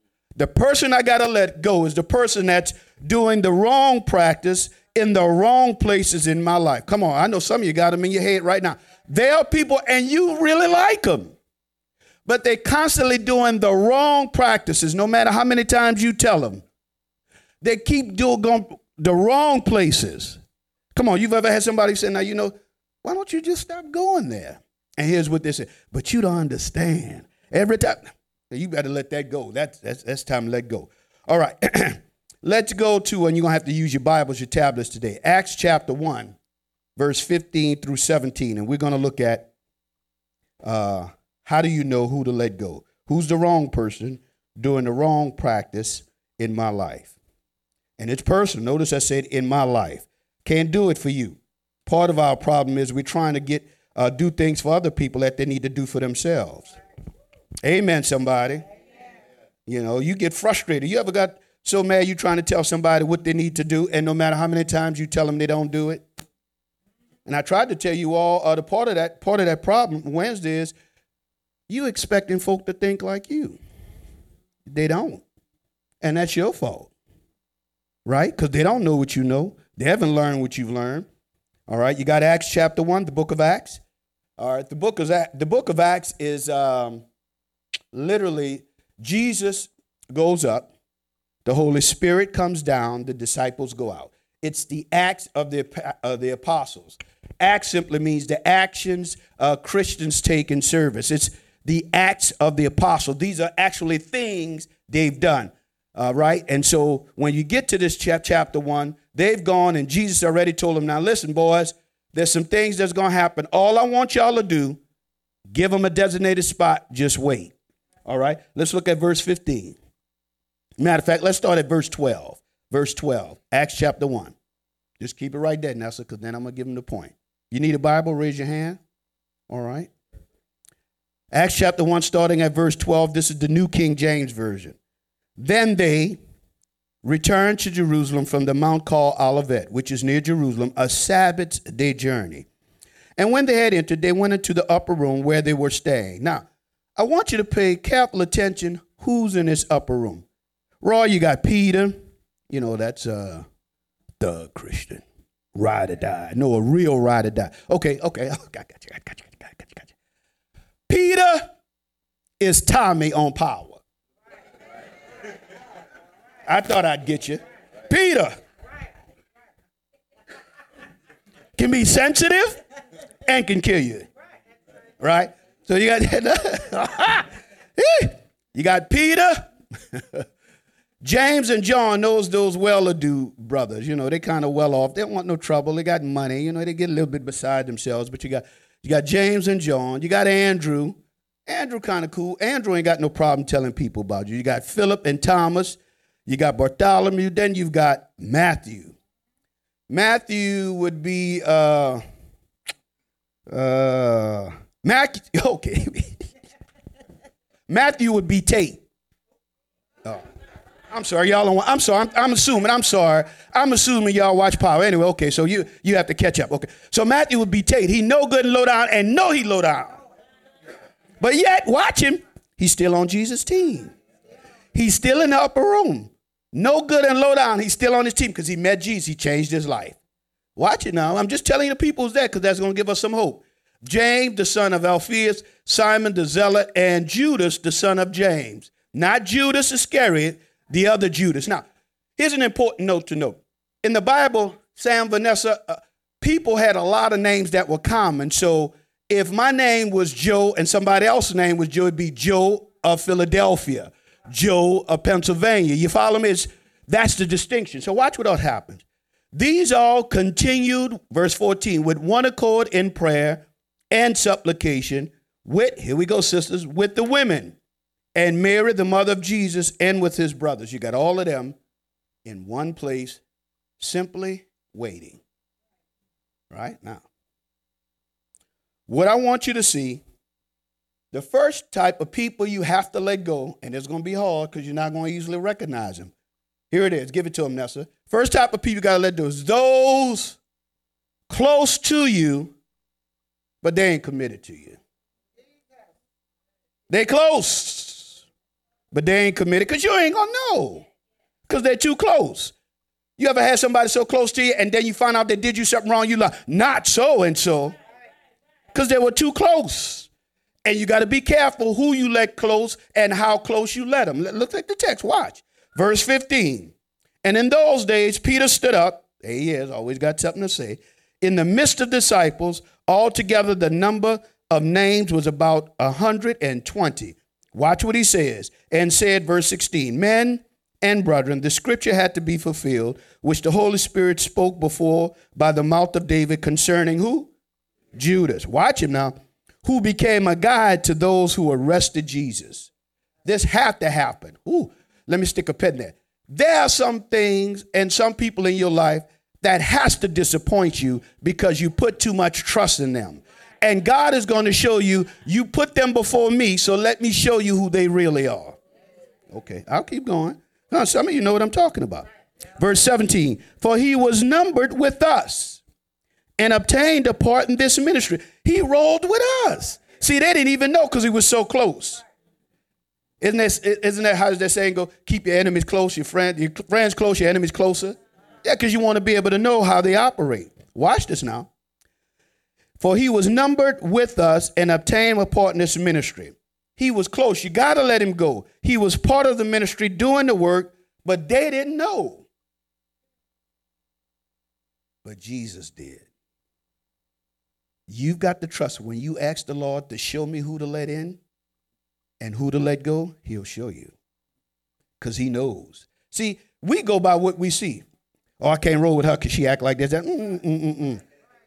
The person I got to let go is the person that's doing the wrong practice in the wrong places in my life. Come on, I know some of you got them in your head right now. There are people, and you really like them, but they're constantly doing the wrong practices, no matter how many times you tell them. They keep doing the wrong places. Come on, you've ever had somebody say, now, you know, why don't you just stop going there? And here's what they say, but you don't understand. Every time, you better let that go. That's, that's, that's time to let go. All right. Let's go to, and you're going to have to use your Bibles, your tablets today. Acts chapter 1, verse 15 through 17. And we're going to look at uh, how do you know who to let go? Who's the wrong person doing the wrong practice in my life? And it's personal. Notice I said in my life. Can't do it for you. Part of our problem is we're trying to get uh, do things for other people that they need to do for themselves. Amen, somebody. Amen. You know, you get frustrated. You ever got so mad you trying to tell somebody what they need to do, and no matter how many times you tell them they don't do it. And I tried to tell you all uh, the part of that part of that problem Wednesday is you expecting folk to think like you. They don't, and that's your fault, right? Because they don't know what you know. They haven't learned what you've learned. All right, you got Acts chapter one, the book of Acts. All right, the book of the book of Acts is um, literally Jesus goes up the Holy Spirit comes down, the disciples go out. It's the acts of the, of the apostles. Acts simply means the actions uh, Christians take in service. It's the acts of the apostle. These are actually things they've done, uh, right? And so when you get to this chap- chapter one, they've gone and Jesus already told them, now listen, boys, there's some things that's going to happen. All I want y'all to do, give them a designated spot, just wait. All right? Let's look at verse 15. Matter of fact, let's start at verse 12. Verse 12, Acts chapter 1. Just keep it right there, Nessa, because then I'm going to give them the point. You need a Bible? Raise your hand. All right. Acts chapter 1, starting at verse 12. This is the New King James Version. Then they returned to Jerusalem from the mount called Olivet, which is near Jerusalem, a Sabbath day journey. And when they had entered, they went into the upper room where they were staying. Now, I want you to pay careful attention who's in this upper room. Roy, you got Peter. You know, that's uh the Christian. Ride or die. No, a real ride or die. Okay, okay. Oh, got, you, got you, got you, got you, got you. Peter is Tommy on power. I thought I'd get you. Peter can be sensitive and can kill you. Right? So you got you got Peter James and John, those those well-to-do brothers, you know, they kind of well off. They don't want no trouble. They got money, you know. They get a little bit beside themselves. But you got you got James and John. You got Andrew. Andrew kind of cool. Andrew ain't got no problem telling people about you. You got Philip and Thomas. You got Bartholomew. Then you've got Matthew. Matthew would be uh uh Matthew. Okay. Matthew would be Tate. Oh. I'm sorry, y'all don't. want, I'm sorry. I'm, I'm, assuming. I'm sorry. I'm assuming y'all watch Power anyway. Okay, so you you have to catch up. Okay, so Matthew would be Tate. He no good and low down, and know he low down. But yet, watch him. He's still on Jesus' team. He's still in the upper room. No good and low down. He's still on his team because he met Jesus. He changed his life. Watch it now. I'm just telling the people who's there because that's going to give us some hope. James, the son of Alphaeus, Simon the Zealot, and Judas, the son of James. Not Judas Iscariot, the other Judas. Now, here's an important note to note. In the Bible, Sam, Vanessa, uh, people had a lot of names that were common. So if my name was Joe and somebody else's name was Joe, it'd be Joe of Philadelphia, Joe of Pennsylvania. You follow me? It's, that's the distinction. So watch what happens. These all continued, verse 14, with one accord in prayer and supplication with, here we go, sisters, with the women and Mary, the mother of Jesus, and with his brothers. You got all of them in one place, simply waiting. Right now. What I want you to see the first type of people you have to let go, and it's going to be hard because you're not going to easily recognize them. Here it is. Give it to them, Nessa. First type of people you got to let go is those close to you, but they ain't committed to you. They close, but they ain't committed because you ain't going to know because they're too close. You ever had somebody so close to you and then you find out they did you something wrong? You like, not so and so because they were too close. And you got to be careful who you let close and how close you let them. Look at the text. Watch. Verse 15. And in those days, Peter stood up. There he is, always got something to say. In the midst of disciples, altogether the number of names was about a 120. Watch what he says. And said, verse 16, Men and brethren, the scripture had to be fulfilled, which the Holy Spirit spoke before by the mouth of David concerning who? Judas. Watch him now. Who became a guide to those who arrested Jesus. This had to happen. Ooh, let me stick a pin there. There are some things and some people in your life that has to disappoint you because you put too much trust in them. And God is going to show you, you put them before me, so let me show you who they really are. Okay, I'll keep going. Now, some of you know what I'm talking about. Verse 17, for he was numbered with us and obtained a part in this ministry. He rolled with us. See, they didn't even know because he was so close. Isn't that, isn't that how that saying go? Keep your enemies close, your, friend, your friends close, your enemies closer. Yeah, because you want to be able to know how they operate. Watch this now. For he was numbered with us and obtained a part in this ministry. He was close. You got to let him go. He was part of the ministry doing the work, but they didn't know. But Jesus did. You've got to trust when you ask the Lord to show me who to let in and who to let go, He'll show you because He knows. See, we go by what we see. Oh, I can't roll with her because she act like this. Mm-mm-mm-mm.